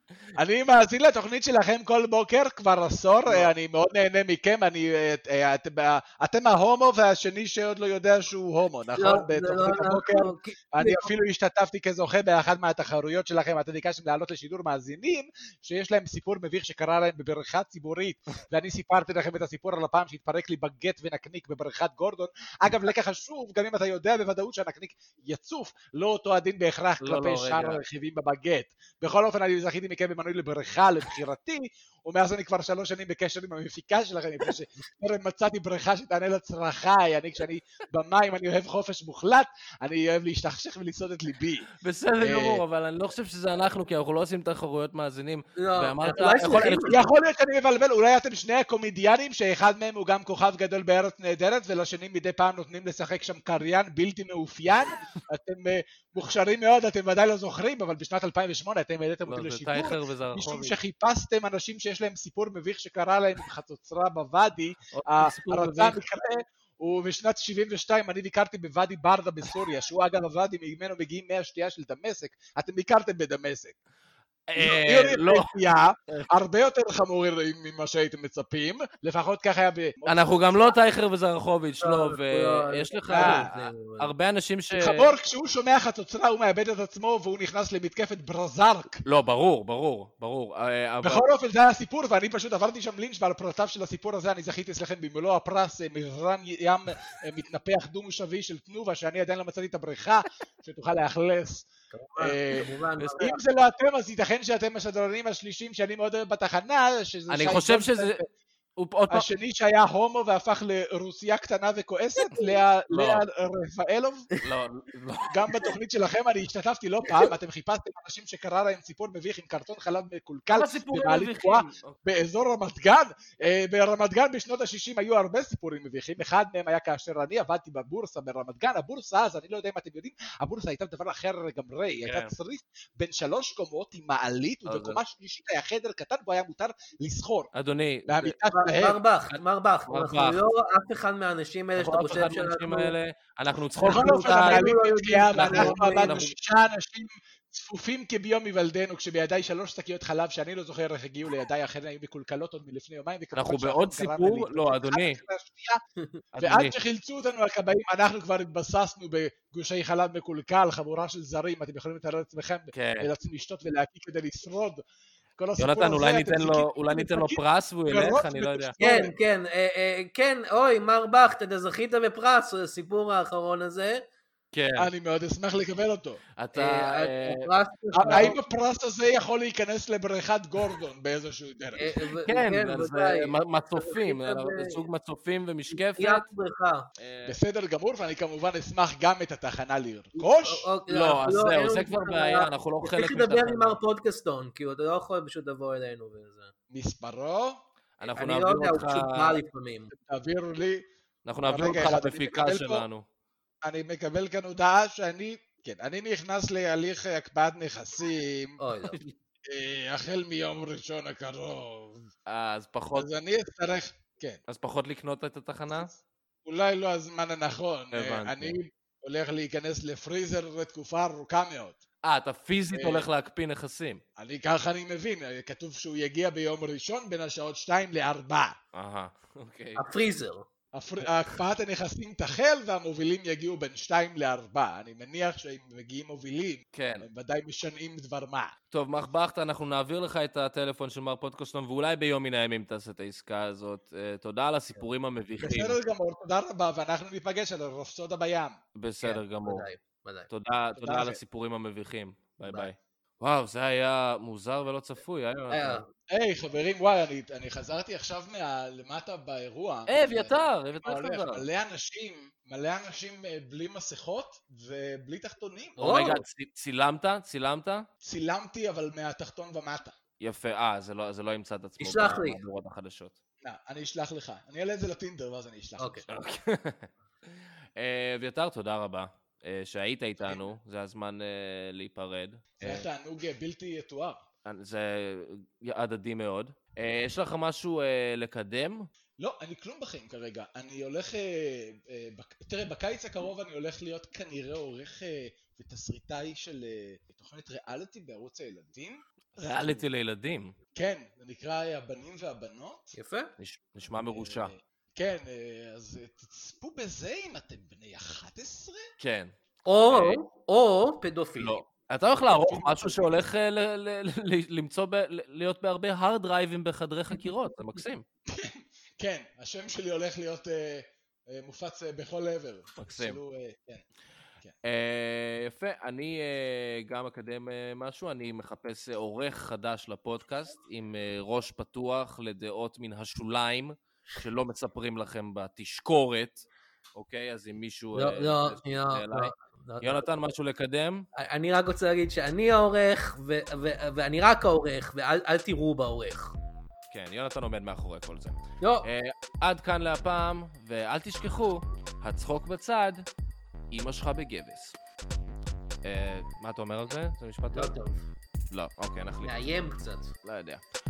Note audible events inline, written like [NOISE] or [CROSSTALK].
אני מאזין לתוכנית שלכם כל בוקר כבר עשור, לא. אה, אני מאוד נהנה מכם, אני, אה, אה, אתם- אה, אתם ההומו והשני שעוד לא יודע שהוא הומו, לא, נכון? זה לא בתוכנית הבוקר. אנחנו, כי- אני אפילו השתתפתי כזוכה באחת מהתחרויות שלכם, אתם ביקשתם להעלות לשידור מאזינים שיש להם סיפור מביך שקרה להם בבריכה ציבורית, ואני סיפרתי לכם את הסיפור על הפעם שהתפרק לי בגט ונקניק בבריכת גורדון. אגב, לקח חשוב, גם אם אתה יודע בוודאות שהנקניק יצוף, לא אותו הדין בהכרח לא, כלפי לא, שאר רגע. הרכיבים בבגט. בכל אופן, אני זכיתי מכם במנוי לבריכה לבחירתי, ומאז אני כבר שלוש שנים בקשר עם המפיקה שלכם, מפני שטרם מצאתי בריכה שתענה לצרכיי, אני כשאני במים אני אוהב חופש מוחלט, אני אוהב להשתכשך ולסעוד את ליבי. בסדר אה, גמור, אבל אני לא חושב שזה אנחנו, כי אנחנו לא עושים תחרויות מאזינים. לא, ואמרת, אולי יכול- שלכם- יכול להיות שאני מבלבל, אולי אתם שני הקומדיאנים שאחד מהם הוא גם כוכב גדול בארץ נהדרת ולשני מדי פעם נותנים לשחק שם קריין בלתי מאופיין. אתם אה, מוכשרים מאוד, אתם ודאי לא זוכרים, אבל בשנת 2008 אתם העליתם לא, אותי זה לשידור. טייכר משום וזרחוביץ'. שחיפשתם אנשים שיש להם סיפור מביך שקרה להם עם חצוצרה בוואדי, אה, עוד סיפור מביך. הרצה המקרה הוא בשנת 72, אני ביקרתי בוואדי ברדה בסוריה, שהוא אגב הוואדי, ממנו מגיעים מי השתייה של דמשק, אתם ביקרתם בדמשק. אה, עיר לא, יפהפייה, הרבה יותר חמור ממה שהייתם מצפים, לפחות ככה היה ב... אנחנו גם לא טייכר וזרחוביץ', לא, אוקיי. לא, ויש לך אה, הרבה אנשים ש... חמור, כשהוא שומע חצוצרה הוא מאבד את עצמו והוא נכנס למתקפת ברזרק. לא, ברור, ברור, ברור. אה, אבל- בכל אופן זה היה הסיפור ואני פשוט עברתי שם לינץ' ועל פרטיו של הסיפור הזה אני זכיתי אצלכם במלוא הפרס אה, מזרן ים אה, מתנפח דו מושבי של תנובה שאני עדיין לא מצאתי את הבריכה [LAUGHS] שתוכל לאכלס. כמובן, אה, כמובן, אוקיי. בסדר. אבל- אם זה לא אתם אז ייתכן שאתם השדרנים השלישים שאני מאוד אוהב בתחנה שזה אני שי חושב גולדברג, שזה... הוא עוד פעם... השני שהיה הומו והפך לרוסיה קטנה [LAUGHS] וכועסת, לאה לא. לאה רפאלוב, לא, לא. גם בתוכנית שלכם אני השתתפתי לא פעם, אתם חיפשתם אנשים שקרה להם סיפור מביך עם קרטון חלב [LAUGHS] מקולקל כמה סיפורים במעלית מביכים. גבוהה באזור רמת גן. אה, ברמת גן בשנות ה-60 היו הרבה סיפורים מביכים, אחד מהם היה כאשר אני עבדתי בבורסה ברמת גן, הבורסה אז, אני לא יודע אם אתם יודעים, הבורסה הייתה דבר אחר לגמרי, היא כן. הייתה צריף בין שלוש קומות עם מעלית, אז- ובקומה שלישית היה חדר קטן בו היה מותר לסחור. אדוני, והמיטה שלהם מר בכט, מר בכט, אה, מר אנחנו בכט. לא אף אחד מהאנשים האלה שאתה אנחנו לא אף חושב אחד שאנחנו... מהאנשים האלה, אנחנו צחוק בכל אופן, המעלית נתקעה, אנחנו ואנחנו אומרים- עבדנו אנחנו- שישה אנשים צפופים כביום היוולדנו, כשבידיי שלוש שקיות חלב, שאני לא זוכר איך הגיעו לידיי, אכן היו מקולקלות עוד מלפני יומיים, וכמובן אנחנו שאכן בעוד גרמנו סיפור? להתמוטט לא, אחת אדוני. אחרי השנייה, אדוני, ועד שחילצו אותנו הכבאים, אנחנו כבר התבססנו בגושי חלב מקולקל, חבורה של זרים, אתם יכולים לתאר לעצמכם, כן. נאלצים לשתות ולהקיא כדי לשרוד. כל הסיפור יונתן, אולי הזה, ניתן אתם לו- חיכיתם אולי ניתן לו לשקית פרס והוא ילך, גרות אני לא יודע. בתפזורת. כן, כן, אה, אה, כן, אוי, מר בכט, אתה זכית בפרס, הסיפור האחרון הזה. כן, אני מאוד אשמח לקבל אותו. אתה... אה, אה, הפרס שלך- האם הפרס הזה יכול להיכנס לבריכת גורדון באיזשהו דרך? אה, ו- כן, אז ודאי. אה, מ- מצופים, אתה זכית אה, ב- סוג מצופים ומשקפת. ים בריכה. אה, בסדר גמור, ואני כמובן אשמח גם את התחנה לרכוש. אוקיי, לא, אנחנו אז אין זהו, לנו זה כבר בכלל, בעיה, אנחנו לא חלק צריך לדבר עם מתחנה. מר פודקאסטון, כי אתה לא יכול פשוט לבוא אלינו וזה. מספרו, אנחנו אני לא נעביר יודע, הוא אותך, פשוט בא לפעמים. תעבירו לי. אנחנו נעביר רגע אותך אחד, אני למפיקה מקבל פה. שלנו. אני מקבל כאן הודעה שאני, כן, אני נכנס להליך הקפאת נכסים אוי, [LAUGHS] לא. אה, החל מיום ראשון הקרוב. אה, אז פחות, אז אני אצטרך, כן, אז פחות לקנות את התחנה? אולי לא הזמן הנכון. אה, הבנתי. אני הולך להיכנס לפריזר לתקופה ארוכה מאוד. אה, אתה פיזית אה, הולך להקפיא נכסים. אני ככה אני מבין, אה, כתוב שהוא יגיע ביום ראשון בין השעות 2 ל-4. אהה, אה. אוקיי. הפריזר. הקפאת הנכסים תחל והמובילים יגיעו בין 2 ל-4. אני מניח שאם מגיעים מובילים, כן. הם ודאי משנעים דבר מה. טוב, מר בכט, אנחנו נעביר לך את הטלפון של מר פודקאסטון, ואולי ביום מן הימים תעשה את העסקה הזאת. אה, תודה על הסיפורים המביכים. כן. בסדר גמור, תודה רבה, ואנחנו ניפגש על הרפסודה בים. בסדר כן, גמור. ודאי, ודאי. תודה, תודה על לכם. הסיפורים המביכים. ביי ביי. ביי. וואו, זה היה מוזר ולא צפוי, אה? היה- יונתן? היי, חברים, וואי, אני, אני חזרתי עכשיו מהלמטה באירוע. אה, אביתר, אביתר מה הולך? חזר. מלא אנשים, מלא אנשים אה, בלי מסכות ובלי תחתונים. אומייגאד, צילמת? צילמת? צילמתי, אבל מהתחתון ומטה. יפה, אה, זה לא- זה לא ימצא את עצמו. תשלח לי. במהדורות החדשות. נא, לא, אני אשלח לך. אני אעלה את זה לטינדר ואז אני אשלח אוקיי. לך. אוקיי. אה, אביתר, תודה רבה אה, שהיית איתנו, זה הזמן אה, להיפרד. זה היה תענוג אה, בלתי יתואר. זה הדדי מאוד. אה, יש לך משהו אה, לקדם? לא, אני כלום בחיים כרגע. אני הולך... אה, אה, בק- תראה, בקיץ הקרוב אני הולך להיות כנראה עורך אה, ותסריטאי של אה, תוכנית ריאליטי בערוץ הילדים. ריאליטי לילדים. כן, זה נקרא אה, הבנים והבנות. יפה. נש- נשמע מרושע. אה, כן, אה, אז אה, תצפו בזה אם אתם בני 11? כן. או, או פדופיל. לא. אתה הולך לערוך משהו שהולך אה, ל- ל- ל- למצוא, ב- ל- להיות בהרבה hard drive'ים בחדרי חקירות, זה מקסים. כן, השם שלי הולך להיות אה, אה, מופץ אה, בכל עבר. מקסים. תשאלו, אה, כן. אה, יפה, אני אה, גם אקדם אה, משהו, אני מחפש אה, עורך חדש לפודקאסט עם אה, ראש פתוח לדעות מן השוליים, שלא מספרים לכם בתשקורת, אוקיי? אז אם מישהו... לא, אה, לא, רוצה לא, לפנות אליי. לא. יונתן, משהו לקדם? אני רק רוצה להגיד שאני העורך, ו- ו- ואני רק העורך, ואל אל תירו בעורך. כן, יונתן עומד מאחורי כל זה. לא, אה, עד כאן להפעם, ואל תשכחו, הצחוק בצד, אמא שלך בגבס. אה, מה אתה אומר על זה? זה משפט לא טוב? טוב. לא, אוקיי, נחליט. מאיים קצת. לא יודע.